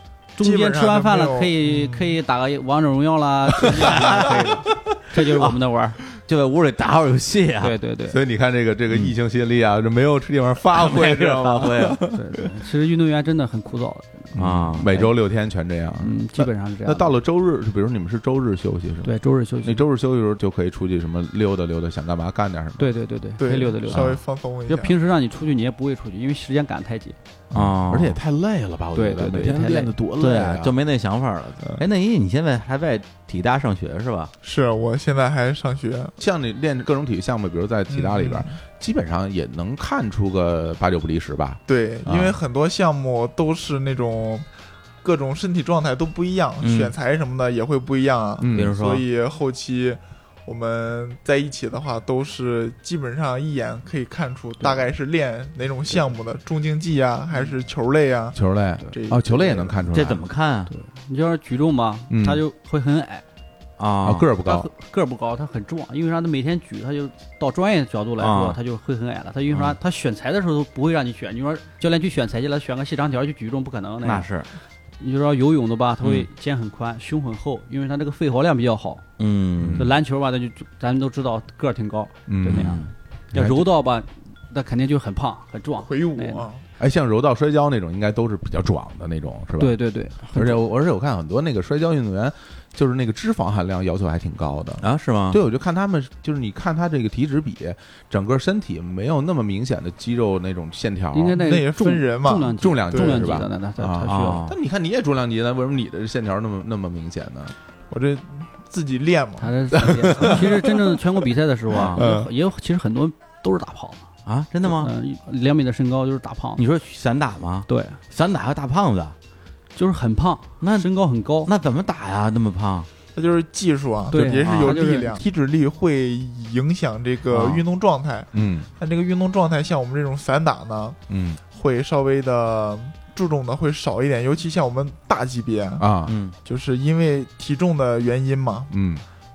中间吃完饭基本上就没了有嗯 可以可以打个王者荣耀啦，吃鸡啊可以的这就是我们的玩儿。就在屋里打会儿游戏 啊，对对对所以你看这个这个异性心理啊，这没有地方发 挥，知道 发吗？挥啊对对，其实运动员真的很枯燥的，啊，嗯每周六天全这样。嗯，基本上是这样。那到了周日，比如你们是周日休息是吗？，对周日休那息，周日休息的时候就可以出去什么溜达溜达，想干嘛干点什么。对对对对，可对，以溜达溜达稍。微放松一就下。啊平时让你出去，你也不会出去，因为时间赶太紧。啊，嗯而且也太累了吧？我觉得对对对每也天太练累的多对累啊！就没那想法了。哎，那一你现在还在体大上学是吧？是我现在还上学，像你练各种体育项目，比如在体大里边，嗯基本上也能看出个八九不离十吧。对，啊因为很多项目都是那种各种身体状态都不一样，嗯选材什么的也会不一样啊。比如说所，以后期我们在一起的话，都是基本上一眼可以看出大概是练哪种项目的，重竞技啊，还是球类啊。球类这哦，球类也能看出来。这怎么看啊？你就要是举重吧嗯，他就会很矮，啊啊？个儿不他高很个儿不高，他很壮，因为啥？他每天举，他就到专业角度来啊说，他就会很矮了。他因为啥？他选材的时候都不会让你选，你说教练去选材去了，选个细长条去举重不可能。那个是，你就说游泳的吧，他会嗯肩很宽，胸很厚，因为他这个肺活量比较好。嗯这篮球吧，他就咱们都知道个儿挺高，就那嗯，样。你要看柔道吧，那肯定就很胖很壮。魁那梧个啊，哎，像柔道、摔跤那种，应该都是比较壮的那种，是吧？对对对，而且我而且我看很多那个摔跤运动员，就是那个脂肪含量要求还挺高的。啊，是吗？对，我就看他们，就是你看他这个体脂比，整个身体没有那么明显的肌肉那种线条，应该那那也重分人嘛重量级重量级重量是级吧的？那那他啊他需啊要但你看你也重量级的，为什么你的线条那么那么明显呢？我这自己练嘛他。这 其实真正全国比赛的时候啊，嗯也有其实很多都是大胖子，啊，真的吗？嗯，两米的身高就是大胖子，你说散打吗？对，散打还大胖子，就是很胖，那身高很高，那怎么打呀？那么胖它就是技术啊，对也是有啊就是力量，体脂率会影响这个啊运动状态。嗯但这个运动状态，像我们这种散打呢，嗯会稍微的注重的会少一点，尤其像我们大级别，啊嗯就是因为体重的原因嘛，嗯